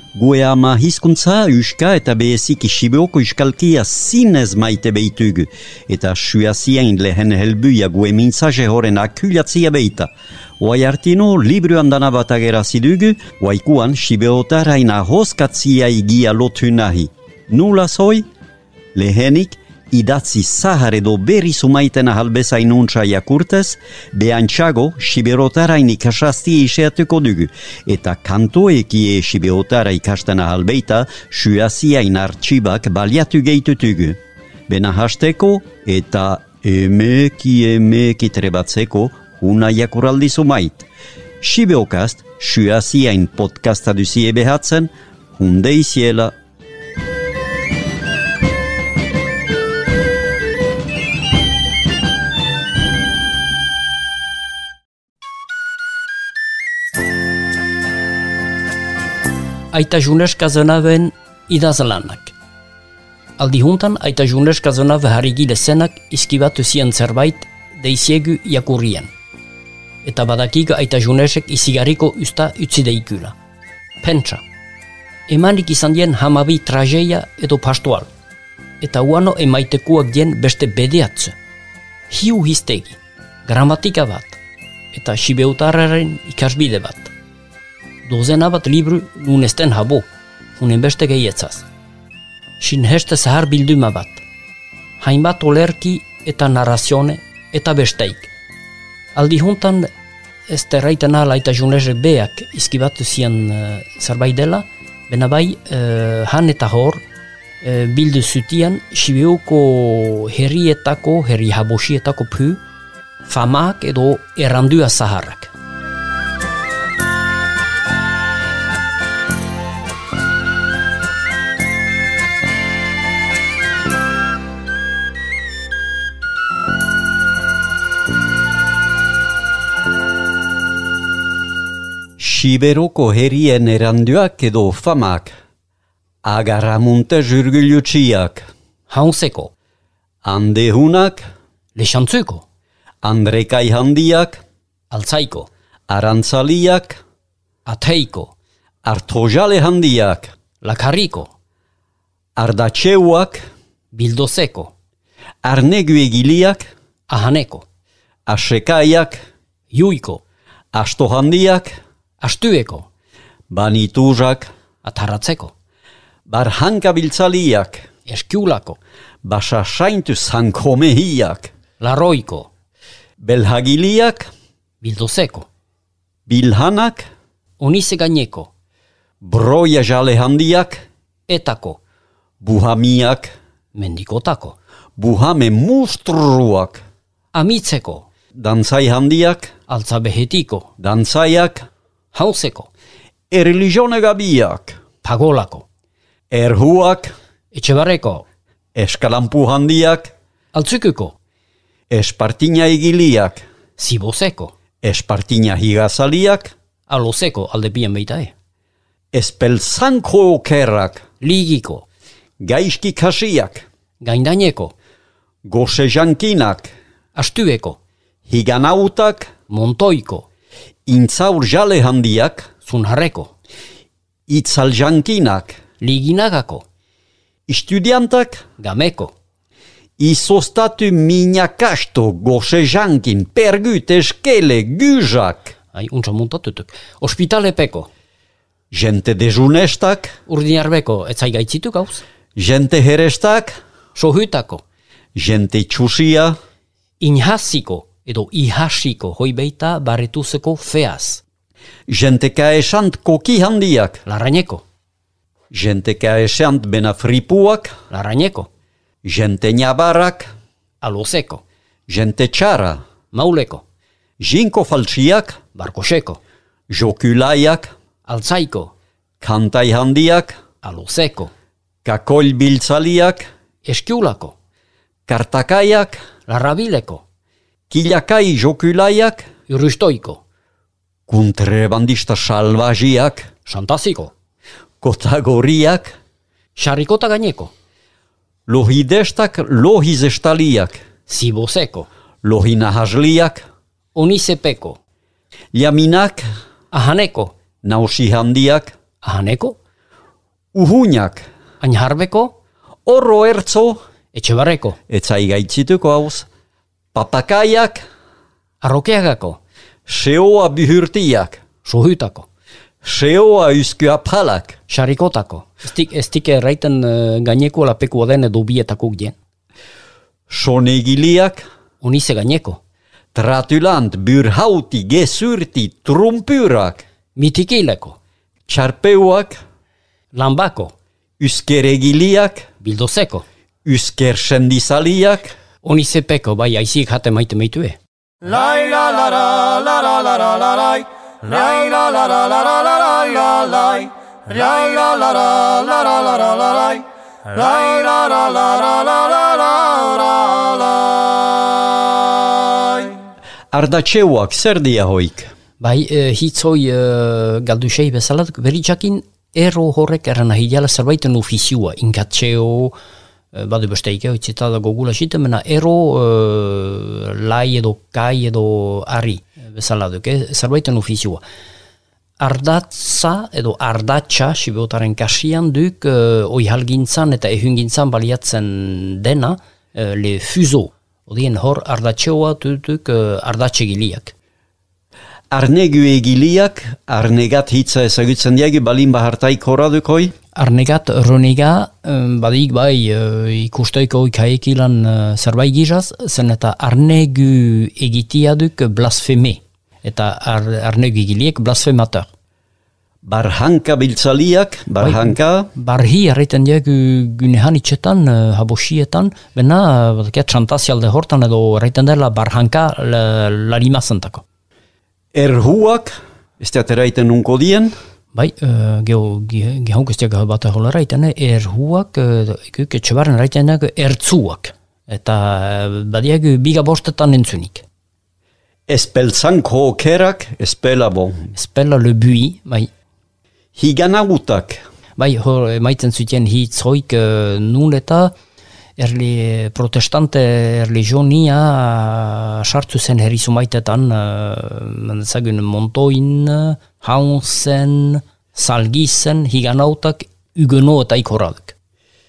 Gue ama hizkuntza euska eta behezik isibioko euskalkia zinez maite behitugu. Eta suazien lehen helbuia gue mintzaje horren akulatzia behita. Oai hartino, libruan dana bat agerazidugu, oaikuan sibeotarain ahoskatzia igia lotu nahi. Nula zoi? Lehenik, idatzi zahar edo berri sumaiten ahal bezain untsa jakurtez, behantxago siberotarain ikasasti iseatuko dugu, eta kantoeki siberotara ikasten ahal beita, suaziain artxibak baliatu gehitutugu. Bena hasteko eta emeki emeki trebatzeko una jakuraldi sumait. Sibeokast, suaziain podcasta duzie behatzen, hunde iziela aita junes kazonaben idazlanak. Aldi juntan, aita junes kazonabe harrigile zenak izkibatu zien zerbait deiziegu jakurrien. Eta badakik aita junesek izigarriko usta utzi deikula. Pentsa. Emanik izan dien hamabi trajeia edo pastual. Eta uano emaitekuak dien beste bedeatze. Hiu hiztegi, gramatika bat, eta sibeutarraren ikasbide bat dozena bat libru nun esten habo, unen beste gehietzaz. Sin heste zahar bilduma bat. Hainbat olerki eta narrazione eta besteik. Aldi juntan ez terraiten ala eta junezek beak izkibatu zian uh, zerbait dela, bena bai uh, han eta hor uh, bildu zutian sibioko herrietako, herri habosietako pu, famak edo errandua zaharrak. Siberoko herrien eranduak edo famak. Agarramunte jurgulutxiak. Haunzeko, Andehunak, lexantzuko, Andrekai handiak, altzaiko, Arantzaliak, ateiko, Artojale handiak, lakarriko, Ardatxeuak, bildozeko, Arnegu egiliak, ahaneko, Asekaiak, juiko, Astohandiak, astueko, Banituzak, ataratzeko, Barhankabiltzaliak, eskiulako, Basasaintu zankomehiak, laroiko, Belhagiliak, bildozeko, Bilhanak, onizegaineko, Broia jale handiak, etako, Buhamiak, mendikotako, Buhame mustruak, amitzeko, Dantzai handiak, altzabehetiko, Dantzaiak, hauzeko, Erlijone gabiak, pagolako, erhuak, etxebareko, eskalampu handiak, altzukuko, espartina egiliak, zibozeko, espartina higazaliak, alozeko alde eh? bien beitae, espelzanko okerrak, ligiko, gaizki kasiak, gaindaineko, goze jankinak, astueko, higanautak, montoiko, intzaur jale handiak, zunharreko, itzal jankinak, liginagako, estudiantak, gameko, izostatu minakasto goze jankin, pergut eskele guzak, Ai, untsa muntatutuk. Ospitalepeko, jente dejunestak, urdinarbeko, etzai gaitzituk hauz. jente herestak, Sohutako, jente txusia, inhasiko, edo ihasiko, hoi beita barretuzeko feaz. Jenteka esant koki handiak, Larraineko, jenteka esant bena fripuak, larraineko, jente nabarrak, alozeko, jente txara, mauleko, jinko faltsiak, barkoseko, jokulaiak, altzaiko, kantai handiak, alozeko, kakol biltzaliak, eskiulako, kartakaiak, larrabileko, kilakai jokulaiak, urrustoiko, kuntrebandista salvaziak, santaziko, kotagoriak, xarrikota gaineko, lohidestak lohizestaliak, zibozeko, lohinahazliak, onizepeko, jaminak, ahaneko, Nausi handiak, ahaneko, uhunak, ainharbeko, horro ertzo, etxebarreko, etzai gaitzituko hauz, papakaiak, arrokeagako, seoa bihurtiak, suhutako, seoa uzkua palak, xarikotako. Estik, estik erraiten eh, gaineko lapekua den edo bietako gien. sonegiliak, Unize gaineko. tratulant, burhauti, gezurti, trumpurak, Mitikileko, txarpeuak, lanbako, uzkeregiliak, bildozeko. uzker sendizaliak, Unizepeko bai aizik jate maite meitue. Lai la la la la la la la la lai. Lai la la la la la la la la lai. Lai la la la la la la la la lai. Lai la la la la la la la la lai. ardatxeuak, zer diahoik, Bai, e, hitzoi e, galdusei bezala, beritxakin erro horrek erran nahi diala zerbaiten ofizioa, inkatzeo, e, badu besteik, eh, itzita da gogula zite, mena erro e, lai edo kai edo ari bezala duk, eh, zerbaiten ofizioa. Ardatza edo ardatxa, sibeotaren kasian duk, e, oihalgintzan eta ehungintzan baliatzen dena, e, le fuzo, odien hor ardatxeoa dutuk e, ardatxegiliak. arnegu egiliak, arnegat hitza ezagutzen diagi balin bahartaik horadukoi, Arnegat Roniga em, badik bai eh, ikusteiko ikaik ilan eh, zerbait gizaz, zen eta arnegu egitia duk blasfeme, eta ar, arnegu egiliek blasfemateur. barhanka biltzaliak, barhanka, Barhi erraiten diak gunehan itxetan, eh, habosietan, bena, eh, badakia txantazialde hortan edo erraiten dela barhanka lalimazentako. erhuak, ez teateraiten unko dien, Bai, uh, geho, ge- gehauk ez diak bat hola raiten, eh, erhuak, eh, ikuk etxebaren raitenak ertzuak. Eta eh, badiak biga bostetan entzunik. espeltzanko okerak, espelabo, Spela le bui, bai, higanagutak, bai hor maitzen zuten hitzoik uh, nun eta erli eh, protestante erlijionia eh, sartu zen herri sumaitetan, uh, ezagun Montoin, Hausen, Salgisen, Higanautak, Ugeno eta ikoradak.